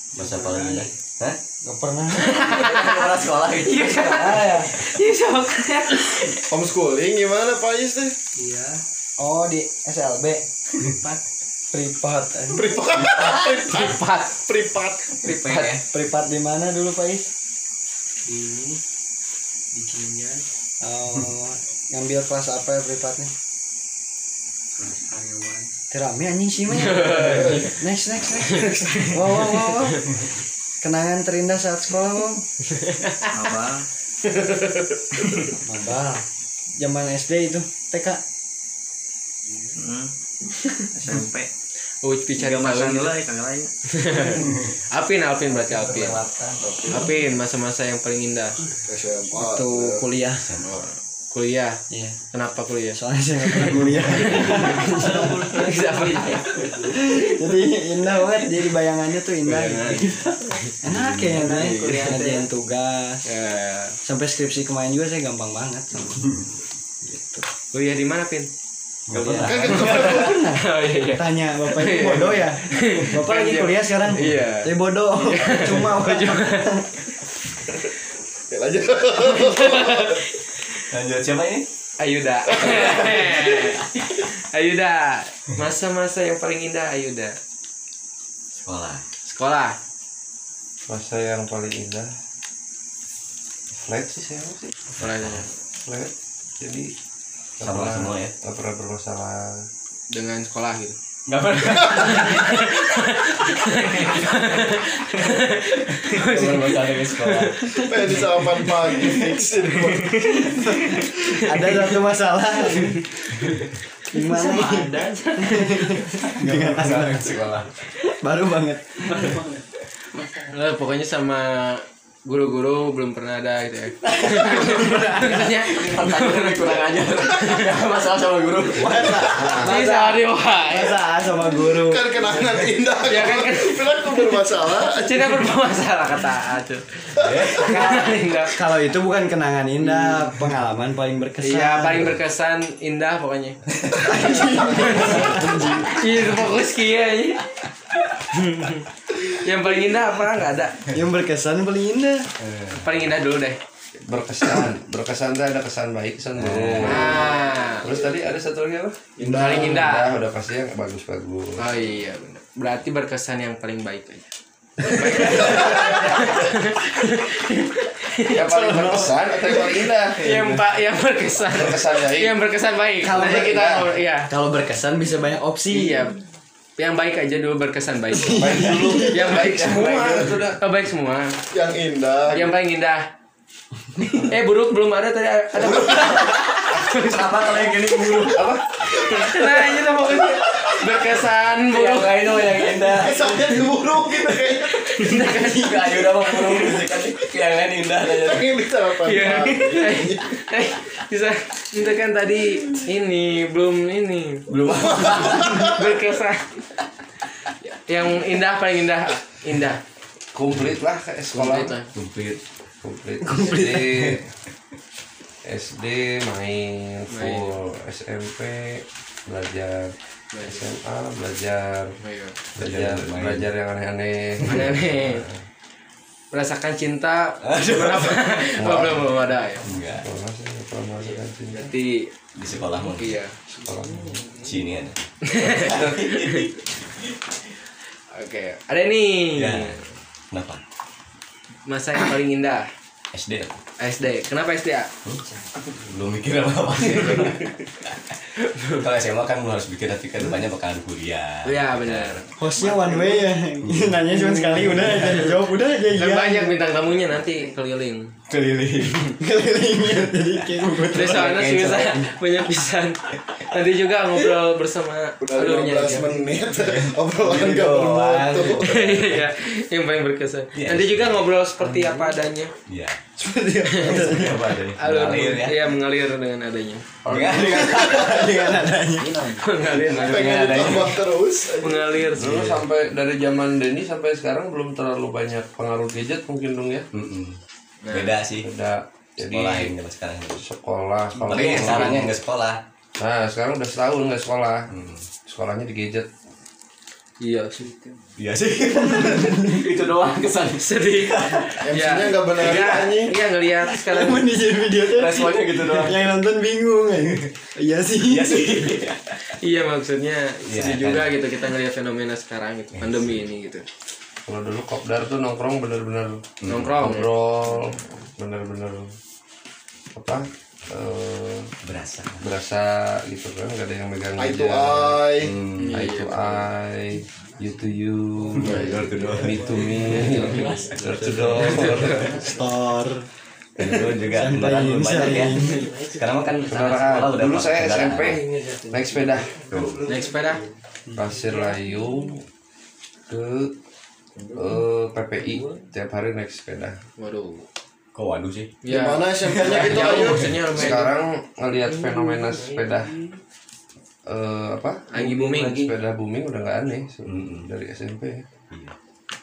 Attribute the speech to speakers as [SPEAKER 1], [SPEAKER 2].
[SPEAKER 1] Masa paling indah. Hah?
[SPEAKER 2] Gak pernah
[SPEAKER 1] Kepala sekolah gitu.
[SPEAKER 2] ah, ya.
[SPEAKER 3] Homeschooling gimana Pais teh?
[SPEAKER 2] iya oh di SLB privat privat eh.
[SPEAKER 3] Privat.
[SPEAKER 4] privat
[SPEAKER 3] Privat.
[SPEAKER 4] privat
[SPEAKER 2] privat di mana dulu Pak Is?
[SPEAKER 5] ini di Cinjan
[SPEAKER 2] Oh, ngambil kelas apa ya privatnya?
[SPEAKER 5] kelas karyawan
[SPEAKER 2] Terami anjing sih mah. next next next. Wow wow wow. Kenangan terindah saat sekolah, Bang.
[SPEAKER 5] abal
[SPEAKER 2] Mabal. Zaman SD itu, TK.
[SPEAKER 5] hmm. SMP
[SPEAKER 4] oh bicara
[SPEAKER 5] masa ya kagak lain
[SPEAKER 4] Apin Alvin berarti
[SPEAKER 6] kelewatan
[SPEAKER 4] Apin masa-masa yang paling indah
[SPEAKER 3] SMA.
[SPEAKER 2] Waktu kuliah.
[SPEAKER 4] Kuliah
[SPEAKER 2] Iya.
[SPEAKER 4] kenapa kuliah
[SPEAKER 2] Soalnya saya nggak pernah kuliah. Jadi indah banget. Jadi bayangannya tuh indah.
[SPEAKER 4] Bayangan.
[SPEAKER 2] Enak ya, enak. Ngerjain tugas.
[SPEAKER 4] ya
[SPEAKER 2] Sampai skripsi kemarin juga saya gampang banget.
[SPEAKER 4] kuliah di mana Pin
[SPEAKER 1] Gak pernah.
[SPEAKER 3] Kan kan
[SPEAKER 4] oh iya iya
[SPEAKER 2] Tanya bapak itu bodoh ya. Bapak lagi kuliah sekarang.
[SPEAKER 4] Iya.
[SPEAKER 2] Saya bodoh. Cuma
[SPEAKER 3] Ya, lanjut.
[SPEAKER 1] Lanjut siapa ini?
[SPEAKER 4] Ayuda. Ayuda. Masa-masa yang paling indah Ayuda.
[SPEAKER 1] Sekolah.
[SPEAKER 4] sekolah.
[SPEAKER 7] Masa yang paling indah. Flat sih saya sih.
[SPEAKER 4] Sekolahnya
[SPEAKER 7] Flat. Jadi
[SPEAKER 1] Sama
[SPEAKER 7] pernah-
[SPEAKER 1] semua ya.
[SPEAKER 7] nggak pernah bermasalah.
[SPEAKER 4] Dengan sekolah gitu
[SPEAKER 1] Gak pernah. Gak pernah masalah dengan sekolah.
[SPEAKER 3] Pengen di sarapan pagi fix
[SPEAKER 2] ada satu masalah. Gimana?
[SPEAKER 4] ada
[SPEAKER 1] Gak pernah masalah dengan sekolah.
[SPEAKER 2] Baru banget.
[SPEAKER 4] Nah, pokoknya sama guru-guru belum pernah ada gitu ya maksudnya
[SPEAKER 1] Pertanyaan kurang. Gak masalah sama guru.
[SPEAKER 4] ini sehari wah
[SPEAKER 2] Masa sama guru.
[SPEAKER 3] Kan kenangan indah.
[SPEAKER 4] Ya kan, kan.
[SPEAKER 3] Bermasalah.
[SPEAKER 4] Cina bermasalah kata Acu indah
[SPEAKER 2] Kalau itu bukan kenangan indah, pengalaman paling berkesan.
[SPEAKER 4] Iya paling berkesan indah pokoknya Iya fokus kia ini Yang paling indah apa? Nggak ada.
[SPEAKER 2] Yang berkesan paling indah.
[SPEAKER 4] Paling indah dulu deh.
[SPEAKER 7] Berkesan. Berkesan tuh ada kesan baik kesan buruk.
[SPEAKER 4] Nah
[SPEAKER 7] Terus tadi ada satu lagi apa?
[SPEAKER 4] Paling indah.
[SPEAKER 7] udah pasti yang bagus-bagus.
[SPEAKER 4] Oh iya benar. Berarti berkesan yang paling baik aja.
[SPEAKER 7] Yang paling berkesan atau yang paling indah?
[SPEAKER 4] Yang pak yang berkesan.
[SPEAKER 7] Berkesan baik.
[SPEAKER 4] Yang berkesan baik.
[SPEAKER 2] Kalau
[SPEAKER 4] kita
[SPEAKER 7] indah.
[SPEAKER 4] Iya.
[SPEAKER 2] Kalau berkesan bisa banyak opsi.
[SPEAKER 4] Iya yang baik aja dulu berkesan baik.
[SPEAKER 7] Baik dulu.
[SPEAKER 4] Yang baik semua. oh, baik semua.
[SPEAKER 3] Yang indah.
[SPEAKER 4] yang paling indah eh buruk belum ada tadi ada
[SPEAKER 1] Kenapa kalau yang gini buruk? Apa?
[SPEAKER 4] nah ini tuh pokoknya berkesan buruk
[SPEAKER 1] lain dong yang indah.
[SPEAKER 3] Kesannya buruk gitu kayaknya.
[SPEAKER 1] Gak ayo udah mau buruk kan yang lain indah aja.
[SPEAKER 3] Pengen di sarapan
[SPEAKER 4] Iya. Eh, eh, bisa itu kan tadi ini belum ini
[SPEAKER 1] Belum.
[SPEAKER 4] berkesan yang indah paling indah indah
[SPEAKER 7] Komplit lah sekolah
[SPEAKER 4] Komplit lah.
[SPEAKER 1] Komplit.
[SPEAKER 7] Komplit. SD SD main full SMP belajar SMA belajar belajar.
[SPEAKER 1] Belajar main.
[SPEAKER 7] belajar yang aneh-aneh.
[SPEAKER 4] Aneh-aneh. merasakan cinta berapa belum belum ada ya?
[SPEAKER 1] Enggak.
[SPEAKER 3] Pernah sih nggak pernah merasakan cinta.
[SPEAKER 4] Berarti
[SPEAKER 1] di sekolah mungkin.
[SPEAKER 4] Iya.
[SPEAKER 3] Sekolah
[SPEAKER 1] sini ada.
[SPEAKER 4] Oke ada nih.
[SPEAKER 1] Ya. Kenapa
[SPEAKER 4] masa yang paling indah.
[SPEAKER 1] SD
[SPEAKER 4] SD kenapa SD ya
[SPEAKER 1] belum mikir apa apa sih. Kalau SMA kan lu harus pikir nanti kan banyak bakal ada kuliah.
[SPEAKER 4] Iya benar.
[SPEAKER 2] Hostnya one way ya. Nanya cuma sekali udah aja jawab udah aja iya.
[SPEAKER 4] banyak bintang tamunya nanti keliling.
[SPEAKER 1] Keliling.
[SPEAKER 2] Kelilingnya jadi kayak
[SPEAKER 4] Terus soalnya sih bisa banyak pisan. Nanti juga ngobrol bersama
[SPEAKER 1] ya.
[SPEAKER 3] udah
[SPEAKER 4] alurnya.
[SPEAKER 3] 15 menit obrolan gak bermutu
[SPEAKER 4] Iya, yang paling berkesan.
[SPEAKER 1] Iya.
[SPEAKER 4] Nanti juga ngobrol seperti apa adanya.
[SPEAKER 1] iya seperti apa ada nih
[SPEAKER 4] Alur
[SPEAKER 1] Mengalir ya
[SPEAKER 4] Iya, mengalir dengan adanya.
[SPEAKER 1] dengan dengan dengan adanya
[SPEAKER 4] mengalir,
[SPEAKER 3] pengen ditambah terus
[SPEAKER 4] mengalir.
[SPEAKER 7] Dulu sampai dari zaman Denny sampai sekarang belum terlalu banyak pengaruh gadget mungkin dong ya.
[SPEAKER 1] Mm-mm. beda sih
[SPEAKER 7] Udah jadi
[SPEAKER 1] sekolah yang zaman sekarang
[SPEAKER 7] sekolah kalau
[SPEAKER 1] sekarangnya nggak sekolah
[SPEAKER 7] Nah, sekarang udah setahun nggak sekolah.
[SPEAKER 1] Hmm.
[SPEAKER 7] Sekolahnya di gadget.
[SPEAKER 4] Iya sih.
[SPEAKER 1] iya sih itu doang kesan
[SPEAKER 4] Sedih.
[SPEAKER 3] MC-nya nggak benar
[SPEAKER 4] Iya,
[SPEAKER 3] anjing
[SPEAKER 4] iya ngelihat sekarang.
[SPEAKER 2] Emang di video tuh
[SPEAKER 1] responnya gitu doang
[SPEAKER 2] yang nonton bingung ya. iya sih
[SPEAKER 1] iya sih
[SPEAKER 4] Iya maksudnya
[SPEAKER 1] Iya,
[SPEAKER 4] sedih
[SPEAKER 1] kan.
[SPEAKER 4] juga gitu kita ngelihat fenomena sekarang gitu pandemi ini gitu.
[SPEAKER 7] Kalau dulu kopdar tuh nongkrong bener-bener
[SPEAKER 4] Nongkrong.
[SPEAKER 7] ngobrol, bener-bener apa? Eh,
[SPEAKER 1] berasa.
[SPEAKER 7] Berasa gitu kan nggak ada yang megang
[SPEAKER 3] eye to eye.
[SPEAKER 1] Hmm.
[SPEAKER 7] eye to eye you to you.
[SPEAKER 1] Door to door.
[SPEAKER 7] me to me. Door to door.
[SPEAKER 2] Store.
[SPEAKER 1] Dan dulu juga. Kendaraan belum banyak ya. sekarang kan
[SPEAKER 7] kendaraan. dulu saya. SMP naik sepeda.
[SPEAKER 4] Naik sepeda.
[SPEAKER 7] pasir layu ke eh, PPI tiap hari naik sepeda.
[SPEAKER 4] Waduh.
[SPEAKER 1] Kok waduh sih?
[SPEAKER 4] Ya.
[SPEAKER 3] gimana SMP-nya gitu?
[SPEAKER 4] Jauh,
[SPEAKER 3] ayo.
[SPEAKER 7] sekarang ngelihat fenomena sepeda eh apa?
[SPEAKER 4] Lagi booming.
[SPEAKER 7] sepeda booming udah nggak aneh
[SPEAKER 1] Mm-mm.
[SPEAKER 7] dari SMP
[SPEAKER 1] Iya.